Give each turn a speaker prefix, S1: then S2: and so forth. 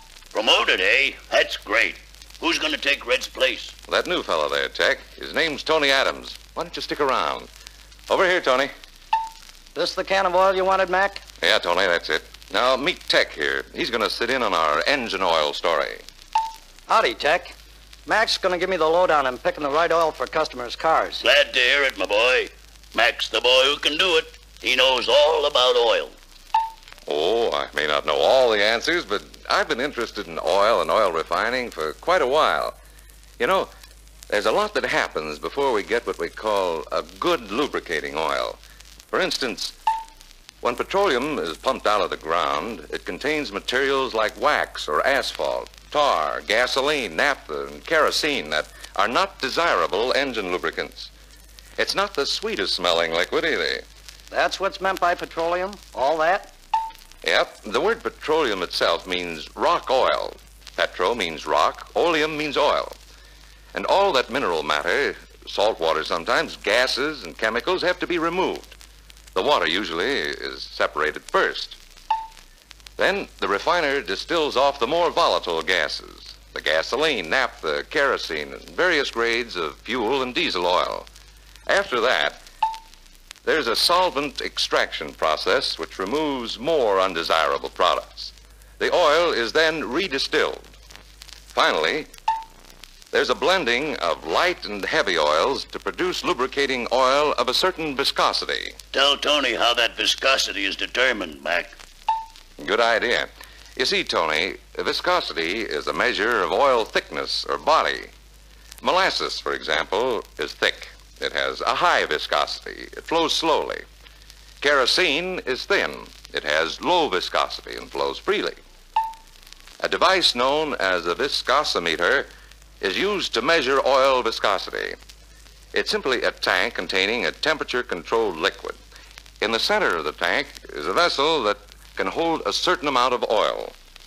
S1: Promoted, eh? That's great. Who's going to take Red's place?
S2: That new fellow there, Tech, his name's Tony Adams. Why don't you stick around? Over here, Tony.
S3: This the can of oil you wanted, Mac?
S2: Yeah, Tony, that's it. Now, meet Tech here. He's going to sit in on our engine oil story.
S3: Howdy, Tech. Mac's gonna give me the lowdown on picking the right oil for customers' cars.
S1: Glad to hear it, my boy. Mac's the boy who can do it. He knows all about oil.
S2: Oh, I may not know all the answers, but I've been interested in oil and oil refining for quite a while. You know, there's a lot that happens before we get what we call a good lubricating oil. For instance, when petroleum is pumped out of the ground, it contains materials like wax or asphalt, tar, gasoline, naphtha, and kerosene that are not desirable engine lubricants. It's not the sweetest smelling liquid either.
S3: That's what's meant by petroleum? All that?
S2: Yep, the word petroleum itself means rock oil. Petro means rock, oleum means oil. And all that mineral matter, salt water sometimes, gases and chemicals have to be removed. The water usually is separated first. Then the refiner distills off the more volatile gases, the gasoline, naphtha, kerosene, and various grades of fuel and diesel oil. After that, there's a solvent extraction process which removes more undesirable products. The oil is then redistilled. Finally, there's a blending of light and heavy oils to produce lubricating oil of a certain viscosity.
S1: Tell Tony how that viscosity is determined, Mac.
S2: Good idea. You see, Tony, viscosity is a measure of oil thickness or body. Molasses, for example, is thick. It has a high viscosity. It flows slowly. Kerosene is thin. It has low viscosity and flows freely. A device known as a viscosimeter is used to measure oil viscosity. It's simply a tank containing a temperature-controlled liquid. In the center of the tank is a vessel that can hold a certain amount of oil.